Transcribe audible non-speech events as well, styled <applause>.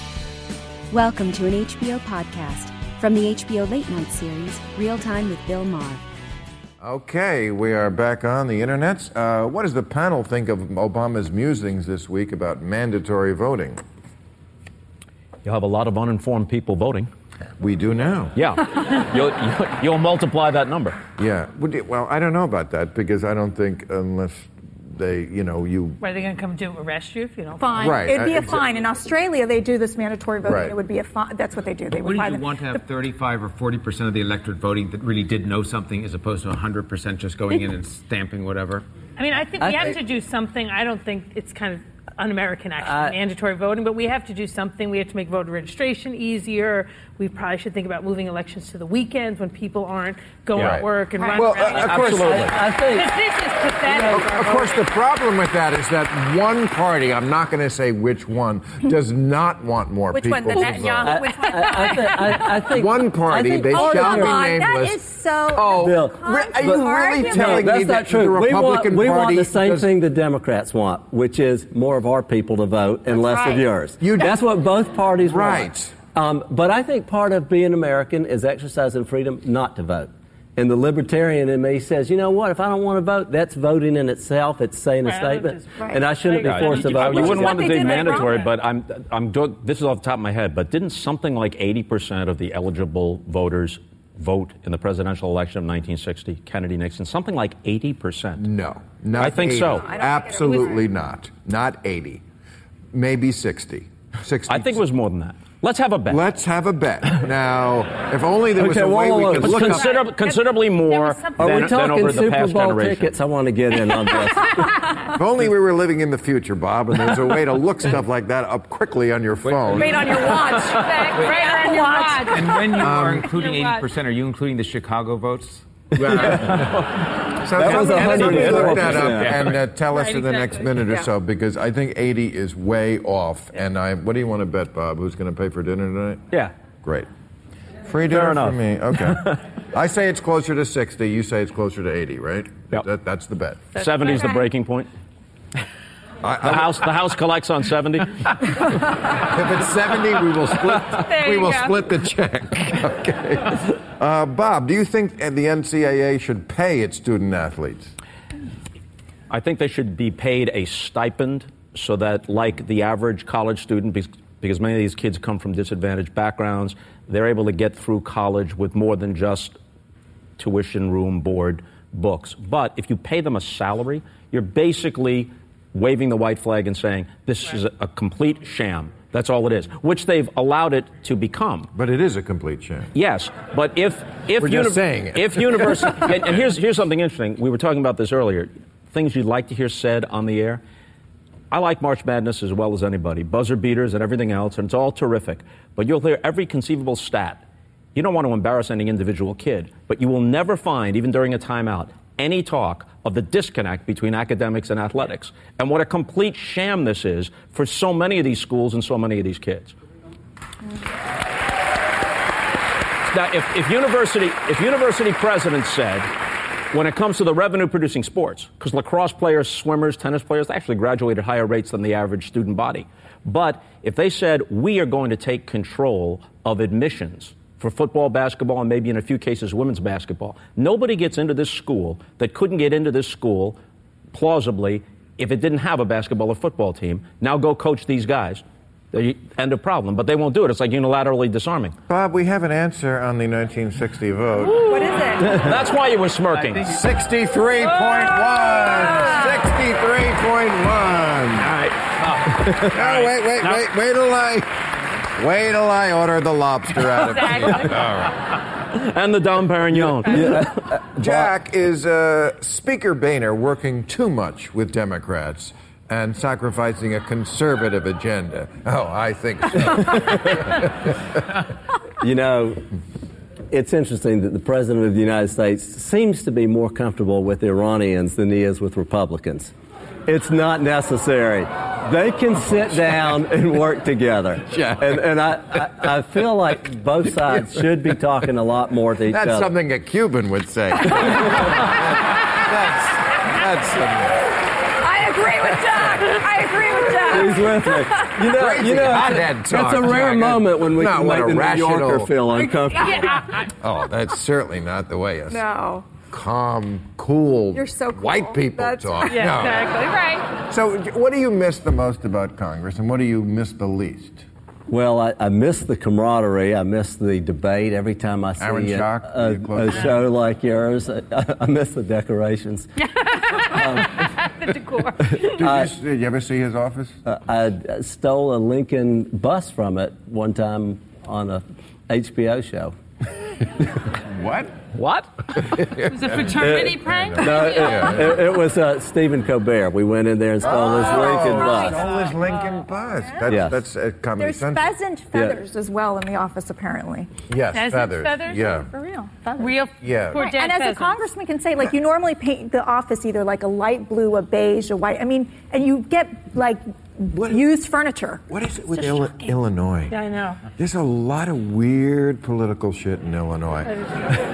Welcome to an HBO podcast from the HBO Late Night series, Real Time with Bill Maher. Okay, we are back on the internet. Uh, what does the panel think of Obama's musings this week about mandatory voting? You'll have a lot of uninformed people voting. We do now. Yeah. you'll, you'll, you'll multiply that number. Yeah. Would you- Well, I don't know about that because I don't think unless they, you know, you. What are they going to come do? Arrest you if you don't? fine. Right, It'd be uh, a fine. In Australia, they do this mandatory voting. Right. It would be a fine. That's what they do. They would Wouldn't fine you them. want to have 35 or 40 percent of the electorate voting that really did know something, as opposed to 100 percent just going in and stamping whatever? I mean, I think we have to do something. I don't think it's kind of un-American action, mandatory voting, but we have to do something. We have to make voter registration easier. We probably should think about moving elections to the weekends when people aren't going Yeah. to work and Right. running Well, around. uh, of course- Absolutely. I, think this is pathetic. Of course, the problem with that is that one party, I'm not going to say which one, does not want more Which people one? The to Netanyahu? vote. Uh, Which one? I, thi- I, I think One party, I think they all shall of be them- God, that nameless. is so Oh, Bill. re- are you really No, telling that's me not that true. the we want, Republican we Party want the same does- thing the Democrats want, which is more of our people to vote and less right. of yours. You- that's what both parties Right. want. Um, but I think part of being American is exercising freedom not to vote. And the libertarian in me says, you know what? If I don't want to vote, that's voting in itself. It's saying Right, a I statement, just- right. and I shouldn't Right. be forced to You- vote. you not wouldn't vote. want to do mandatory, but I'm, I'm doing, this is off the top of my head, but didn't something like 80% of the eligible voters vote in the presidential election of 1960, Kennedy, Nixon? Something like 80%. No, not I think 80. so. I don't think it was- Absolutely not. Not 80. Maybe 60. 60. I think it was more than that. Let's have a bet. Let's have a bet. Now, if only there was Okay, a way whoa, whoa, we could whoa. It's look up. considerab- considerably more was something- Are than, we than talking over the Super past Bowl generation. tickets? I want to get in on this. If only we were living in the future, Bob, and there's a way to look stuff like that up quickly on your phone. Right on your watch. Right on your watch. And when Um, you are including You know what? 80 percent, are you including the Chicago votes? Yeah. so That was somebody- 100%. Look that up and uh, tell us Right, in the next exactly. minute or so because I think 80 is way off. And I, what do you want to bet, Bob? Who's going to pay for dinner tonight? Yeah. Great. Free dinner enough. for me. <laughs> Okay. I say it's closer to 60. You say it's closer to 80, right? Yep. That, that's the bet. 70 is the breaking point. <laughs> I, The I- house, the house collects on 70. if it's 70, we will split. <laughs> There we you will go. split the check. <laughs> Okay. Uh, Bob, do you think uh, the NCAA should pay its student athletes? I think they should be paid a stipend so that, like the average college student, bec- because many of these kids come from disadvantaged backgrounds, they're able to get through college with more than just tuition, room, board, books. But if you pay them a salary, you're basically waving the white flag and saying, this is a, a complete sham. That's all it is, which they've allowed it to become. But it is a complete sham. Yes, but if if We're just saying it. if university <laughs> and, and here's here's something interesting. We were talking about this earlier. Things you'd like to hear said on the air. I like March Madness as well as anybody. Buzzer beaters and everything else, and it's all terrific. But you'll hear every conceivable stat. You don't want to embarrass any individual kid, but you will never find, even during a timeout, any talk of the disconnect between academics and athletics, and what a complete sham this is for so many of these schools and so many of these kids. Now, if, if university if university presidents said, when it comes to the revenue producing sports, because lacrosse players, swimmers, tennis players, they actually graduate at higher rates than the average student body. But if they said we are going to take control of admissions for football, basketball, and maybe in a few cases women's basketball, nobody gets into this school that couldn't get into this school plausibly if it didn't have a basketball or football team. Now go coach these guys. They end of problem. But they won't do it. It's like unilaterally disarming. Bob, we have an answer on the 1960 vote. What is it? <laughs> That's why you were smirking. 63.1. Ah. 63.1. All right. No, Oh, wait, wait, wait, wait till I, wait till I order the lobster out of here. And the Dom Perignon. Jack is uh, Speaker Boehner working too much with Democrats, and sacrificing a conservative agenda. Oh, I think <laughs> so. You know, it's interesting that the President of the United States seems to be more comfortable with Iranians than he is with Republicans. It's not necessary. They can sit down and work together. <laughs> Jack. And, and I, I, I feel like both sides should be talking a lot more to each That's other. something a Cuban would <laughs> say. that's, that's something. I agree with Doug. I agree with Doug. He's with me. You know, Crazy you know hothead it's, a, talk, it's a rare Jack. moment when we Not can what make a the New rational- Yorker feel uncomfortable. Oh, that's certainly not the way us <laughs> No. calm, cool, You're so cool. white people That's- <laughs> talk. Yeah, No. exactly. Right. So, j- what do you miss the most about Congress, and what do you miss the least? Well, I, I miss the camaraderie. I miss the debate every time I see Aaron a, Schock, a- you close a to that. show like yours. I, I miss the decorations. The decor. Did, you, Uh, s- did you ever see his office? I stole a Lincoln bus from it one time on a HBO show. Oh, what? <laughs> What? It was a fraternity Uh, prank. No, it, it- it was uh, Stephen Colbert. We went in there and stole his Oh, Oh, Lincoln right. bus. All his Lincoln bus. That's, Yes. that's uh, Comedy There's Central. pheasant feathers as well in the office, apparently. Yes, Pheasant feathers. feathers? Yeah. For real. Feathers. Real. Yeah. Poor Right, dead and as a pheasants. congressman can say, like, you normally paint the office either like a light blue, a beige, a white. I mean, and you get like used furniture. What is it with Ili- Illinois? Yeah, I know. There's a lot of weird political shit in <laughs> Illinois.